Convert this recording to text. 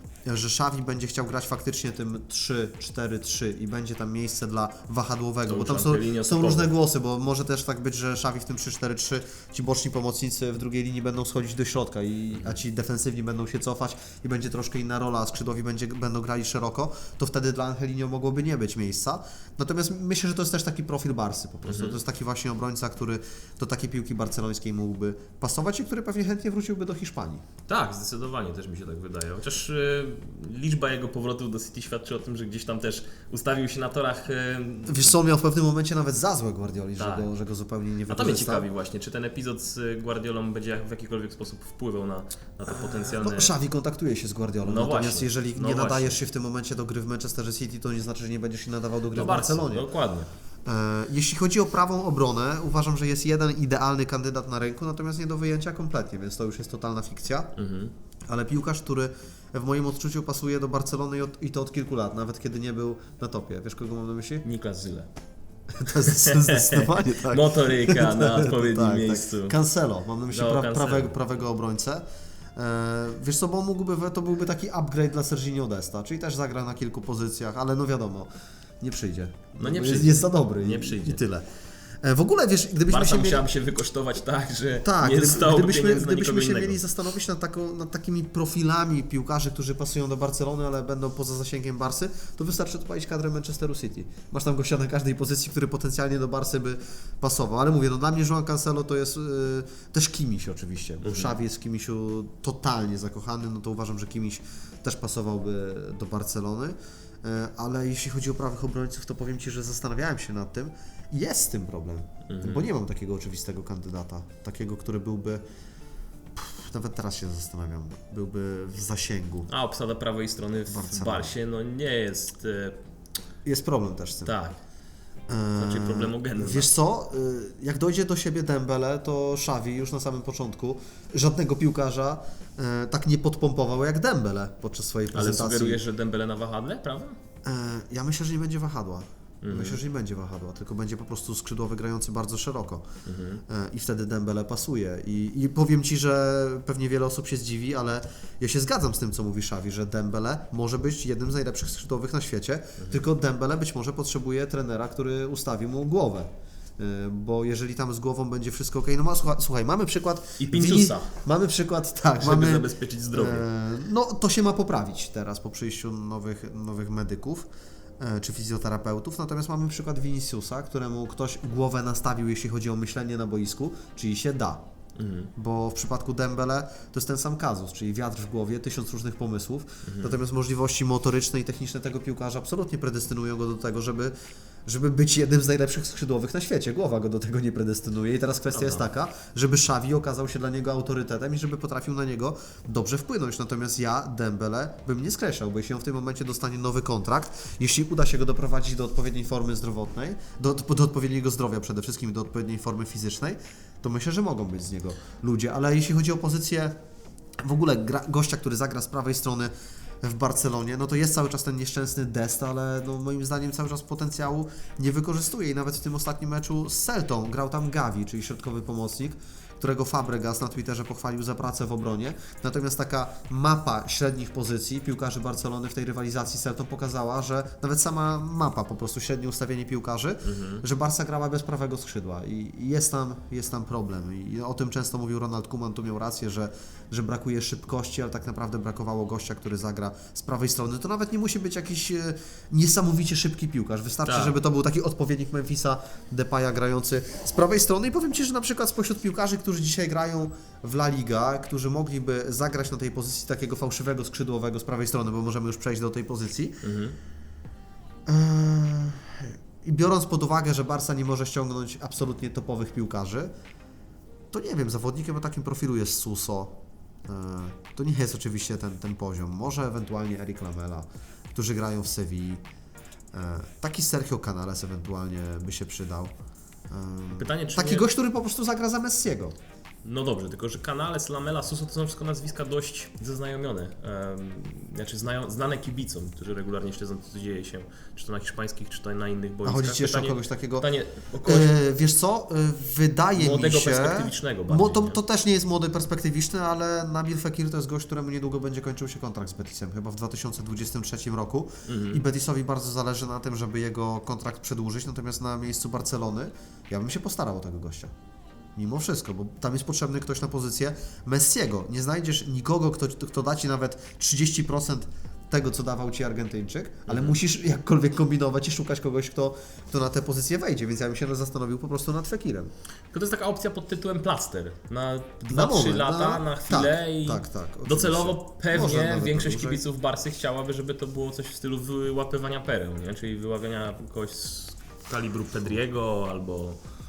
że Xavi będzie chciał grać faktycznie tym 3-4-3 i będzie tam miejsce dla wahadłowego, bo tam są, są różne głosy, bo może też tak być, że Xavi w tym 3-4-3 ci boczni pomocnicy w drugiej linii będą schodzić do środka, i, a ci defensywni będą się cofać i będzie troszkę inna rola, a skrzydłowi będzie, będą grali szeroko, to wtedy dla Angelino mogłoby nie być miejsca. Natomiast myślę, że to jest też taki profil Barsy po prostu. To jest taki właśnie obrońca, który do takiej piłki barcelońskiej mógłby pasować i który pewnie chętnie wróciłby do Hiszpanii. Tak, zdecydowanie też mi się tak wydaje. Chociaż y, liczba jego powrotów do City świadczy o tym, że gdzieś tam też ustawił się na torach. Y, Wiesz co, miał w pewnym momencie nawet za złe Guardioli, Tak. że, go, że go zupełnie nie a to mnie wykorzystał. ciekawi właśnie, czy ten epizod z Guardiolą będzie w jakikolwiek sposób wpływał na, na te potencjalne... No, Xavi kontaktuje się z Guardiolą, No natomiast właśnie, jeżeli no nie właśnie. nadajesz się w tym momencie do gry w Manchesterze City, to nie znaczy, że nie będziesz się nadawał do gry no w Barcelonie. dokładnie. E, Jeśli chodzi o prawą obronę, uważam, że jest jeden idealny kandydat na rynku, natomiast nie do wyjęcia kompletnie, więc to już jest totalna fikcja. Mhm. Ale piłkarz, który w moim odczuciu pasuje do Barcelony i, od, i to od kilku lat, nawet kiedy nie był na topie. Wiesz, kogo mam na myśli? Niklas Zyle. To jest zdecydowanie tak. Motoryka na odpowiednim tak, miejscu. Tak. Cancelo, mam na myśli No, pra, prawego, prawego obrońcę. E, wiesz co, bo mógłby, to byłby taki upgrade dla Serginio Desta, czyli też zagra na kilku pozycjach, ale no wiadomo, nie przyjdzie. No nie przyjdzie. Jest, jest za dobry Nie i, przyjdzie. i tyle. E, W ogóle, wiesz, gdybyśmy Barca się mieli... musiałaby się wykosztować tak, że Tak, nie zostałoby gdybyśmy, gdybyśmy się innego. mieli zastanowić nad, taką, nad takimi profilami piłkarzy, którzy pasują do Barcelony, ale będą poza zasięgiem Barsy, to wystarczy odpalić kadrę Manchesteru City. Masz tam gościa na każdej pozycji, który potencjalnie do Barsy by pasował. Ale mówię, no dla mnie Joan Cancelo to jest yy, też Kimiś oczywiście, bo Mhm. Xavi jest w Kimisiu totalnie zakochany, no to uważam, że Kimiś też pasowałby do Barcelony. E, Ale jeśli chodzi o prawych obrońców, to powiem Ci, że zastanawiałem się nad tym. Jest z tym problem, Mhm. bo nie mam takiego oczywistego kandydata, takiego, który byłby. Nawet teraz się zastanawiam, byłby w zasięgu. A obsada prawej strony w Barcelona. Barsie no nie jest e, Jest problem też z tym. tak. Eee, Znaczy problemogenny. Wiesz co, y, jak dojdzie do siebie Dembele, to Xavi już na samym początku żadnego piłkarza e, tak nie podpompował jak Dembele podczas swojej Ale prezentacji. sugerujesz, że Dembele na wahadle, prawda? E, Ja myślę, że nie będzie wahadła. Mhm. Myślę, że nie będzie wahadła, tylko będzie po prostu skrzydłowy grający bardzo szeroko. Mhm. E, I wtedy Dembele pasuje. I, I powiem Ci, że pewnie wiele osób się zdziwi, ale ja się zgadzam z tym, co mówi Xavi, że Dembele może być jednym z najlepszych skrzydłowych na świecie, Mhm. tylko Dembele być może potrzebuje trenera, który ustawi mu głowę. E, Bo jeżeli tam z głową będzie wszystko ok, no ma, słuchaj, słuchaj, mamy przykład. I Pintusa. Mamy przykład, tak, Żeby mamy. zabezpieczyć zdrowie. E, No, to się ma poprawić teraz po przyjściu nowych, nowych medyków czy fizjoterapeutów. Natomiast mamy przykład Viniciusa, któremu ktoś głowę nastawił, jeśli chodzi o myślenie na boisku, czyli się da. Mhm. Bo w przypadku Dembele to jest ten sam kazus, czyli wiatr w głowie, tysiąc różnych pomysłów. Mhm. Natomiast możliwości motoryczne i techniczne tego piłkarza absolutnie predestynują go do tego, żeby, żeby być jednym z najlepszych skrzydłowych na świecie. Głowa go do tego nie predestynuje. I teraz kwestia jest taka, żeby Xavi okazał się dla niego autorytetem i żeby potrafił na niego dobrze wpłynąć. Natomiast ja Dembele bym nie skreślał, bo jeśli on w tym momencie dostanie nowy kontrakt, jeśli uda się go doprowadzić do odpowiedniej formy zdrowotnej, do, do odpowiedniego zdrowia przede wszystkim, do odpowiedniej formy fizycznej, to myślę, że mogą być z niego ludzie. Ale jeśli chodzi o pozycję w ogóle gra, gościa, który zagra z prawej strony w Barcelonie, no to jest cały czas ten nieszczęsny Dest, ale no moim zdaniem cały czas potencjału nie wykorzystuje i nawet w tym ostatnim meczu z Celtą grał tam Gavi, czyli środkowy pomocnik, którego Fabregas na Twitterze pochwalił za pracę w obronie. Natomiast taka mapa średnich pozycji piłkarzy Barcelony w tej rywalizacji z Celtą pokazała, że nawet sama mapa, po prostu średnie ustawienie piłkarzy, że Barca grała bez prawego skrzydła i jest tam, jest tam problem. I o tym często mówił Ronald Koeman, tu miał rację, że, że brakuje szybkości, ale tak naprawdę brakowało gościa, który zagra z prawej strony. To nawet nie musi być jakiś e, niesamowicie szybki piłkarz. Wystarczy, Tak. żeby to był taki odpowiednik Memphisa Depaya grający z prawej strony i powiem Ci, że na przykład spośród piłkarzy, którzy dzisiaj grają w La Liga, którzy mogliby zagrać na tej pozycji takiego fałszywego skrzydłowego z prawej strony, bo możemy już przejść do tej pozycji. Mhm. Eee, I biorąc pod uwagę, że Barca nie może ściągnąć absolutnie topowych piłkarzy, to nie wiem, zawodnikiem o takim profilu jest Suso. Eee, To nie jest oczywiście ten, ten poziom. Może ewentualnie Eric Lamela, którzy grają w Sewilli. Eee, Taki Sergio Canales ewentualnie by się przydał. Pytanie, czy Taki nie... gość, który po prostu zagra za Messiego. No dobrze, tylko że Canales, Lamela, Suso to są wszystko nazwiska dość zaznajomione. Um, znaczy znają, znane kibicom, którzy regularnie śledzą to, co dzieje się, czy to na hiszpańskich, czy to na innych A boiskach. chodzi Ci jeszcze o kogoś takiego... Pytanie o kogoś, E, wiesz co, e, wydaje Młodego, mi się... perspektywicznego bardziej, Mo, to, to też nie jest młody, perspektywiczny, ale Nabil Fekir to jest gość, któremu niedługo będzie kończył się kontrakt z Betisem, chyba w 2023 roku. Mhm. I Betisowi bardzo zależy na tym, żeby jego kontrakt przedłużyć, natomiast na miejscu Barcelony ja bym się postarał o tego gościa. Mimo wszystko, bo tam jest potrzebny ktoś na pozycję Messiego. Nie znajdziesz nikogo, kto, kto da Ci nawet 30% tego, co dawał Ci Argentyńczyk, ale musisz jakkolwiek kombinować i szukać kogoś, kto, kto na tę pozycję wejdzie, więc ja bym się zastanowił po prostu nad Fekirem. Tylko to jest taka opcja pod tytułem plaster. Na Na 2-3 moment, lata, na- na chwilę tak, i tak, tak, docelowo pewnie większość kibiców Barsy chciałaby, żeby to było coś w stylu wyłapywania pereł, nie? czyli wyławiania kogoś z kalibru Pedriego albo